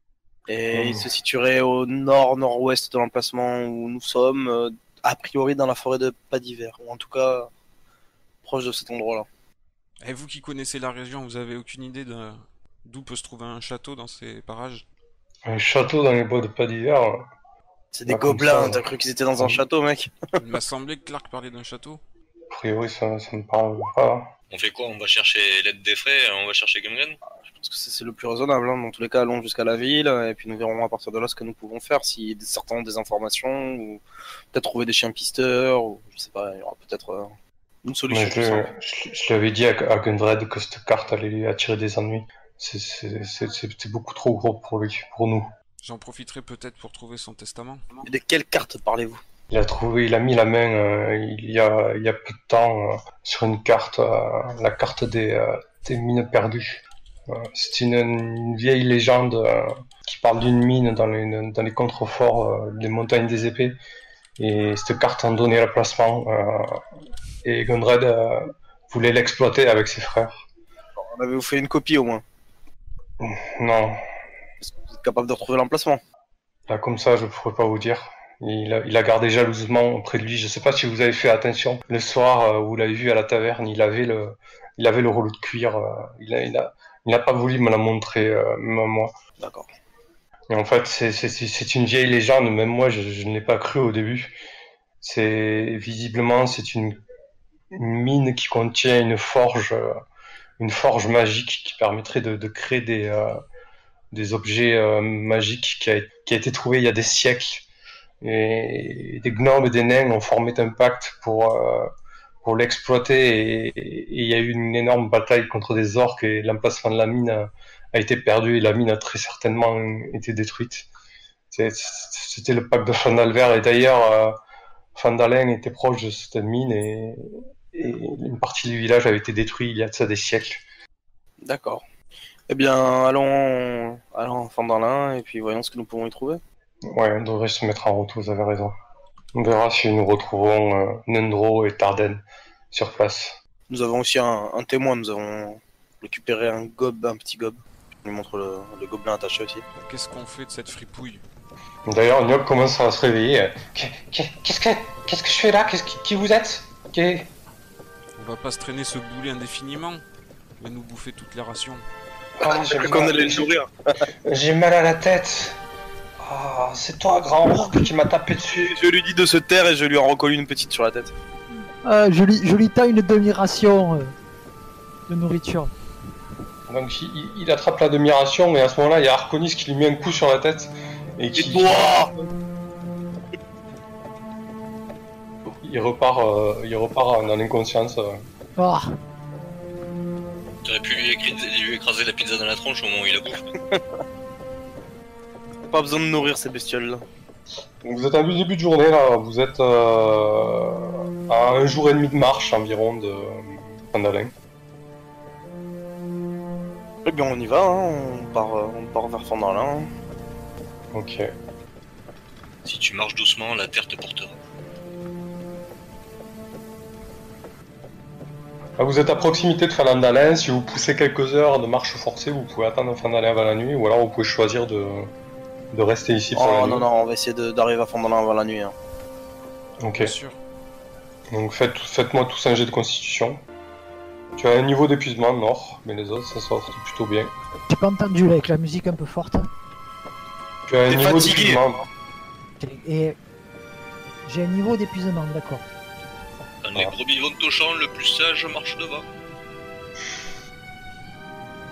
Et Hmm. il se situerait au nord-nord-ouest de l'emplacement où nous sommes, euh, a priori dans la forêt de pas d'hiver, ou en tout cas proche de cet endroit-là. Et Eh, vous qui connaissez la région, vous avez aucune idée de d'où peut se trouver un château dans ces parages Un château dans les bois de pas d'hiver. ouais. C'est des Bah, comme gobelins, ça. t'as cru qu'ils étaient dans un Hmm. château, mec Il m'a semblé que Clark parlait d'un château. A priori, ça, ça me parle pas. On fait quoi On va chercher l'aide des frères, on va chercher Gumren Je pense que c'est c'est le plus raisonnable, hein. dans tous les cas allons jusqu'à la ville, et puis nous verrons à partir de là ce que nous pouvons faire, si certains ont des informations, ou peut-être trouver des chiens pisteurs, ou je sais pas, il y aura peut-être euh, une solution. Mais je, tout ça. je, je l'avais dit à, à Gundred que cette carte allait lui attirer des ennuis. C'est- C'est c'est- c'est- c'est beaucoup trop gros pour lui, pour nous. J'en profiterai peut-être pour trouver son testament. Mais De quelle carte parlez-vous Il a trouvé, il a mis la main euh, il, y a, il y a peu de temps euh, sur une carte, euh, la carte des, euh, des mines perdues. Euh, C'est une, une vieille légende euh, qui parle d'une mine dans les, dans les contreforts euh, des montagnes des épées. Et cette carte en donnait le placement. euh, et Gondred euh, voulait l'exploiter avec ses frères. On avait vous fait une copie au moins Non, Est-ce que vous êtes capable de retrouver l'emplacement là comme ça je pourrais pas vous dire. Il a, il a gardé jalousement auprès de lui. Je sais pas si vous avez fait attention. Le soir, euh, vous l'avez vu à la taverne, il avait le, il avait le rouleau de cuir. euh, il, a, il, a, il a pas voulu me la montrer, euh, même à moi. D'accord. Et en fait, c'est- c'est c'est- c'est une vieille légende, même moi je, je ne l'ai pas cru au début. C'est visiblement c'est une, une mine qui contient une forge, euh, une forge magique qui permettrait de, de créer des, euh, des objets euh, magiques qui a, qui a été trouvé il y a des siècles. Et des gnomes et des nains ont formé un pacte pour, euh, pour l'exploiter et, et il y a eu une énorme bataille contre des orques et l'emplacement de la mine euh, a- a été perdu et la mine a très certainement été détruite. C'est- C'était le pacte de Fandalver et d'ailleurs, euh, Fandalen était proche de cette mine et, et une partie du village avait été détruite il y a de ça des siècles. D'accord. Eh bien, allons, allons dans l'un et puis voyons ce que nous pouvons y trouver. Ouais, on devrait se mettre en route, vous avez raison. On verra si nous retrouverons euh, Nendro et Tarden sur place. Nous avons aussi un, un témoin, nous avons récupéré un gob, un petit gob. Je lui montre le, le gobelin attaché aussi. Qu'est-ce qu'on fait de cette fripouille D'ailleurs, Nyok commence à se réveiller. hein. Qu'est- qu'est- Qu'est-ce que, qu'est-ce que je fais là Qu'est-ce qui, qui vous êtes Qu'est- On va pas se traîner ce boulet indéfiniment. Il va nous bouffer toutes les rations. Ah, j'ai Comme mal- on allait le nourrir. J'ai mal à la tête. Ah, c'est toi, grand orc, qui m'a tapé dessus. Je lui dis de se taire et je lui en recolle une petite sur la tête. Euh, je, lui, je lui taille une demi-ration euh, de nourriture. Donc il, il- il attrape la demi-ration et à ce moment-là, il y a Arconis qui lui met un coup sur la tête et qui il repart, euh, il repart en, en inconscience. euh. Ah, T'aurais pu lui, écri- lui écraser la pizza dans la tronche au moment où il la bouffe. Pas besoin de nourrir ces bestioles-là. Donc, vous êtes à du début de journée là, vous êtes euh, à un jour et demi de marche environ de Fandalin. Eh bien, on y va, hein, on, part, euh, on part vers Fandalin. Ok. Si tu marches doucement, la terre te portera. Là, vous êtes à proximité de Fandalin. Si vous poussez quelques heures de marche forcée, vous pouvez atteindre Fandalin avant la nuit ou alors vous pouvez choisir de, de rester ici pour la Oh nuit. non, non, on va essayer de- d'arriver à Fandalin avant la nuit. hein. Ok. Bien sûr. Donc faites, faites-moi tous un jet de constitution. Tu as un niveau d'épuisement nord, mais les autres ça sort plutôt bien. J'ai pas entendu là, avec la musique un peu forte. Tu as un T'es niveau fatigué. d'épuisement. Et j'ai un niveau d'épuisement, d'accord. Dans les Ah. gros vivants de Tochan, le plus sage marche devant.